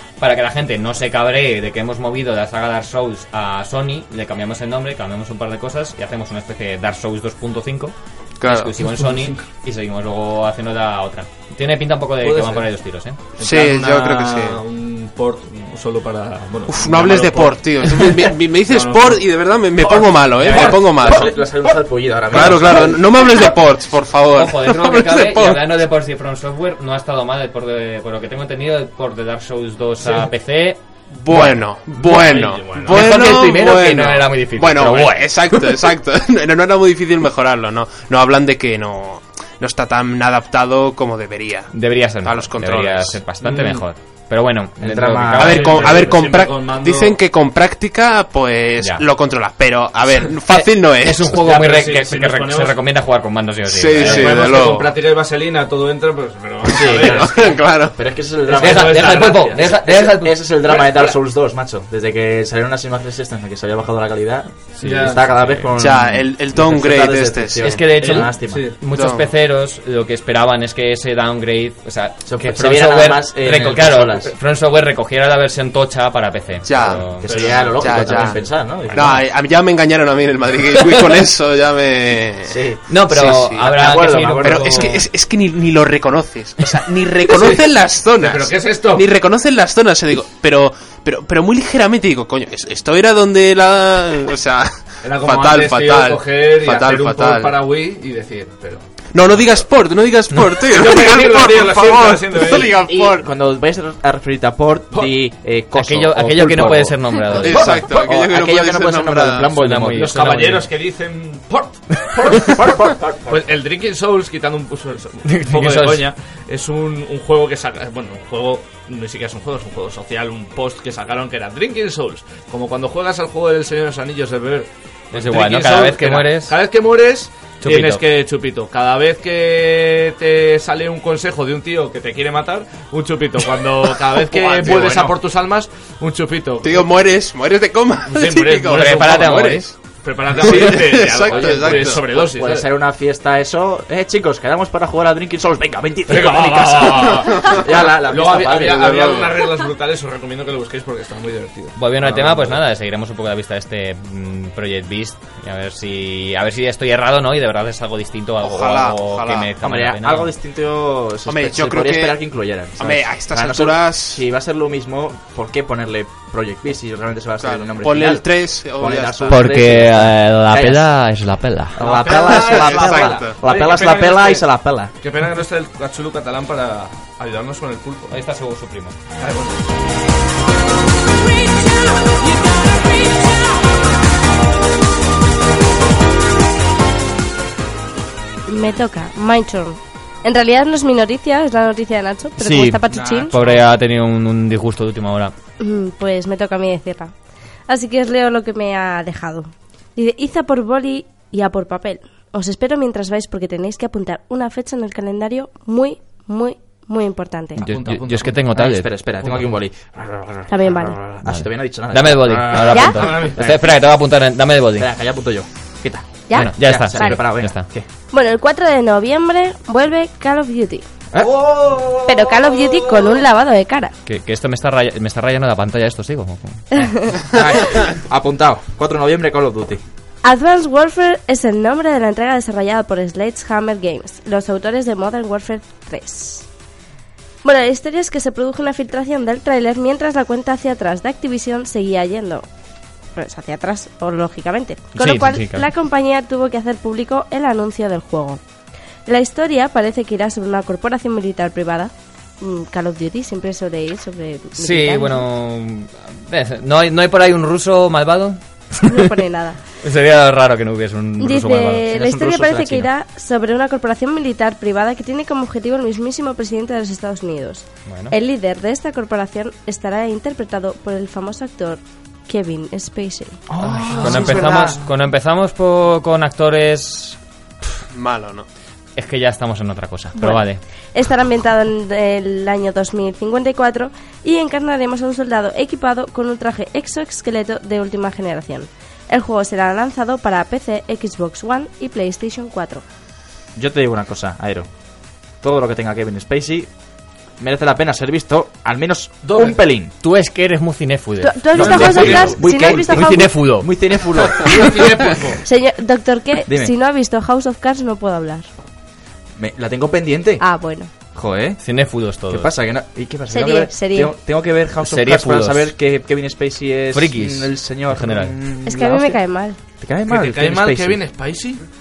para que la gente no se cabree de que hemos movido la saga Dark Souls a Sony, le cambiamos el nombre, cambiamos un par de cosas y hacemos una especie de Dark Souls 2.5 Claro. exclusivo en Sony y seguimos luego haciendo la otra. Tiene pinta un poco de que Puede van ser. por ahí los tiros, ¿eh? En Sí, plan, yo creo que sí. Un port solo para. Bueno, Uf, no hables de llamarlo port, tío. Me, me- me dices No, no, port no. y de verdad me, me pongo malo, ¿eh? Me pongo malo. Le- Le sale un salpullido ahora mismo. Claro, claro. No me hables de ports, por favor. Ojo, No dentro de lo me que hables de cabe, y ports. hablando de por si From Software, no ha estado mal, el port de- por lo que tengo entendido, el port de Dark Souls 2 a PC Bueno, bueno, Bueno. bueno. Mejor que el primero, que no era muy difícil, Bueno, pero bueno. bueno, exacto, exacto. No, no era muy difícil mejorarlo, no. No hablan de que no, no está tan adaptado como debería. Debería ser A los mejor, controles. Debería ser bastante Mm. mejor. Pero bueno, dentro de lo que drama- cabe- A ver, con, a ver, con Siempre prac- con mando- dicen que con práctica, pues Ya. lo controlas. Pero, a ver, fácil no es. eh, es un juego Ya, muy pero re- si- que, si que nos re- se ponemos- recomienda jugar con mandos, sí o sí. Sí, Eh, sí, Vemos de que luego. Con práctica y vaselina todo entra, pues, pero vamos a ver. claro. Pero es que ese es el drama. Deja, Eso es deja el la pulpo, gracia. deja, Ese- deja el pulpo. ese es el drama de Dark Souls 2, macho. Desde que salieron las imágenes estas en las que se había bajado la calidad, Ya. está cada vez con. Ya, el- el downgrade este, sí. Es que de hecho, Una lástima. Sí. Muchos No. peceros lo que esperaban es que ese downgrade, o sea, Se- que se From viera nada Software, más en reco- el claro, consolas. From Software recogiera la versión tocha para PC. Ya. Que Pero- sería lo lógico Ya, también ya. pensar, ¿no? "Ah, Dije, No, eh, a- a- ya me engañaron a mí en el Madrid Game Week con eso, ya me... Sí. No, pero Sí, sí. habrá Me acuerdo, que seguir me un acuerdo. Pero poco- es que, es, es que ni, ni lo reconoces. O sea, ni reconocen las zonas. ¿Pero qué es esto? Ni reconocen las zonas. se digo, pero, pero, pero muy ligeramente digo, coño, es- esto era donde la. O sea, Era como fatal, antes, tío, fatal. coger y fatal, hacer un fatal. port para Wii y decir, pero... No, no digas sport, no digas sport, tío. No, Yo me digas digo, sport, tío, por lo siento, lo favor. siento, no eh. digas Y sport. cuando vais a referirte a port, di eh, coso aquello o aquello que no pulpo. puede ser nombrado. digo. Exacto, aquello que no puede ser nombrado. en plan Suena Voldemort. muy- Los suena muy caballeros que dicen port, port, port, port, port. Pues el Drinking Souls, quitando un, pulso- un poco de Souls. coña, es un, un juego que saca, bueno, un juego, ni siquiera es un juego, es un juego social, un post que sacaron que era Drinking Souls. Como cuando juegas al juego del Señor de los Anillos de beber. Es igual, Drinking ¿no? Cada Souls vez que era- mueres- Cada vez que mueres, Chupito. tienes que chupito. Cada vez que te sale un consejo de un tío que te quiere matar, un chupito. Cuando cada vez que Buah, tío, vuelves a bueno. por tus almas, un chupito. Tío, mueres, mueres de coma. Sí, Típico, mueres, mueres, Prepárate a mueres. morir. Prepárate a morir de- de, algo, exacto, oye, de exacto. sobredosis. Puede ¿sabes? ser una fiesta eso. Eh, chicos, quedamos para jugar a Drinking Souls. Venga, 25 Venga, va, a mi va, casa. va, va, va. Ya, la- la Luego fiesta había, padre, había- la- había la- unas reglas brutales, os recomiendo que lo busquéis porque está muy divertido. Volviendo al Ah, tema, pues nada, seguiremos un poco la vista de este mm, Project Beast y a ver si a ver si estoy errado, ¿no? Y de verdad es algo distinto, algo, Ojalá, algo ojalá. que me merezca Hombre, la pena. algo distinto se, Hombre, espe- yo se creo podría que- esperar que incluyeran. ¿sabes? Hombre, a estas Para no ser- alturas- Si va a ser lo mismo, ¿por qué ponerle Project B si realmente se va a ser Claro, el nombre ponle final? el 3 o Ponle ya Dark está. Souls 3 y- eh, la Callas. pela es la pela. La pela es la pela. Exacto. La pela es la pela y se la pela. Qué pena que no esté el cachulu catalán para ayudarnos con el pulpo. Ahí está su, su primo. Ay, bueno. Me toca, my turn. En realidad no es mi noticia, es la noticia de Nacho, pero Sí. como está pachuchín, Ah, Pobre ha tenido un, un disgusto de última hora. Mm, Pues me toca a mí decirla. Así que os leo lo que me ha dejado. Dice, Iza por boli y a por papel. Os espero mientras vais porque tenéis que apuntar una fecha en el calendario muy, muy, muy importante. yo, Apunta, yo- apunta, yo es que apunta. tengo Ah, tablet. espera, espera, tengo aquí un boli. También vale. Ah, si todavía no he dicho nada. Ah, Dame el body. Ahora ¿Ya? apunto. Espera, espera, que te voy a apuntar. en- Dame el body. Espera, que ya apunto yo. Quita. ¿Ya? Bueno, ya, está. se ha Vale. preparado, Ya venga. está. ¿Qué? Bueno, el 4 de noviembre vuelve Call of Duty. ¿Eh? Pero Call of Duty con un lavado de cara. Que, que esto me está, raya- me está rayando la pantalla esto, sigo. Ahí, Apuntado. 4 de noviembre Call of Duty. Advanced Warfare es el nombre de la entrega desarrollada por Sledgehammer Games, los autores de Modern Warfare 3. Bueno, la historia es que se produjo una filtración del tráiler mientras la cuenta hacia atrás de Activision seguía yendo. Pues hacia atrás, o lógicamente. Con Sí, sí, lo cual, sí, claro. la compañía tuvo que hacer público el anuncio del juego. La historia parece que irá sobre una corporación militar privada. Mm, Call of Duty siempre es sobre ir, sobre... Sí, militares, bueno. eh, ¿No hay, ¿No hay por ahí un ruso malvado? No pone nada. Sería raro que no hubiese un ruso malvado. Dice, no la es historia ruso, parece será que chino". irá sobre una corporación militar privada que tiene como objetivo el mismísimo presidente de los Estados Unidos. Bueno. El líder de esta corporación estará interpretado por el famoso actor Kevin Spacey. Oh, Ah, Ah, Cuando empezamos, cuando empezamos po- con actores, Malo, ¿no? es que ya estamos en otra cosa. Pero Bueno, vale. Estará ambientado en el año 2054 y encarnaremos a un soldado equipado con un traje exoesqueleto de última generación. El juego será lanzado para PC, Xbox One y PlayStation 4. Yo te digo una cosa, Aero. Todo lo que tenga Kevin Spacey merece la pena ser visto al menos Doble. un pelín. Tú es que eres muy cinéfudo. ¿Tú, tú has No, visto no, House of muy Cards? muy Si no has gay, visto Muy House- cinéfudo. Muy cinéfulo. Tiene pulpo. Señor, doctor, ¿qué? Dime. Si no ha visto House of Cards no puedo hablar. Me- la tengo pendiente. Ah, bueno. Joder. Cinéfudos todos. ¿Qué pasa? ¿Que no? ¿Y qué pasa? Serie, tengo, que ver, serie. Tengo, tengo que ver House of Serie Cards para pudos. saber que Kevin Spacey es Frikis, el señor en general. mm, Es que la a mí me hostia. cae mal. ¿Te cae ¿Que mal? te cae Kevin mal Spacey? Kevin Spicy?